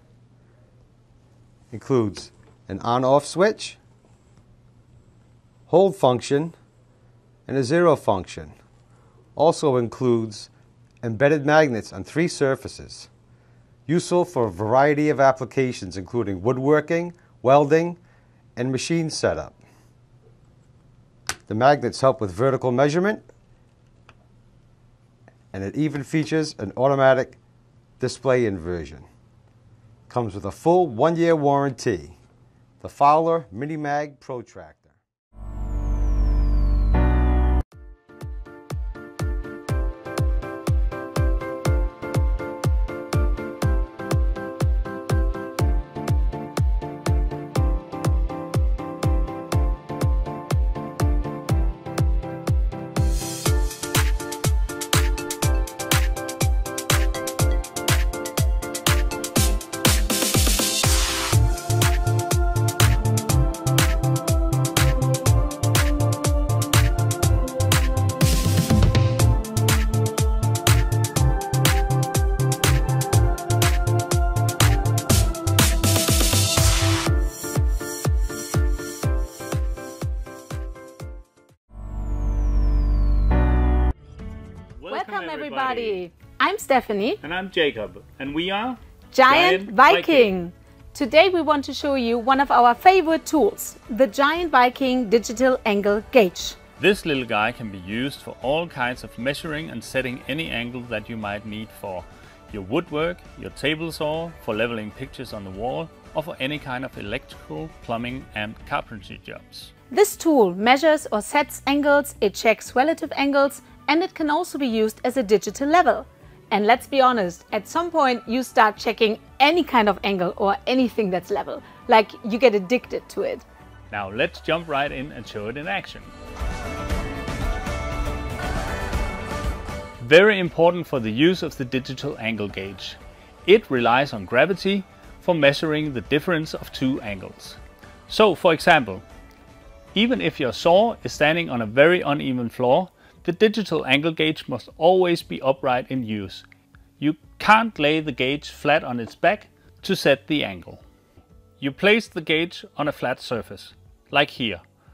Includes an on-off switch, hold function, and a zero function. Also includes embedded magnets on three surfaces. Useful for a variety of applications including woodworking, welding, and machine setup. The magnets help with vertical measurement and it even features an automatic display inversion. Comes with a full one-year warranty. The Fowler Mini Mag Protractor. Welcome, I'm Stephanie. And I'm Jacob. And we are Giant, Giant Viking. Viking. Today we want to show you one of our favorite tools, the Giant Viking Digital Angle Gauge. This little guy can be used for all kinds of measuring and setting any angle that you might need for your woodwork, your table saw, for leveling pictures on the wall, or for any kind of electrical, plumbing and carpentry jobs. This tool measures or sets angles, it checks relative angles, and it can also be used as a digital level. And let's be honest, at some point you start checking any kind of angle or anything that's level, like you get addicted to it. Now let's jump right in and show it in action. Very important for the use of the digital angle gauge. It relies on gravity for measuring the difference of two angles. So for example, even if your saw is standing on a very uneven floor, the digital angle gauge must always be upright in use. You can't lay the gauge flat on its back to set the angle. You place the gauge on a flat surface, like here,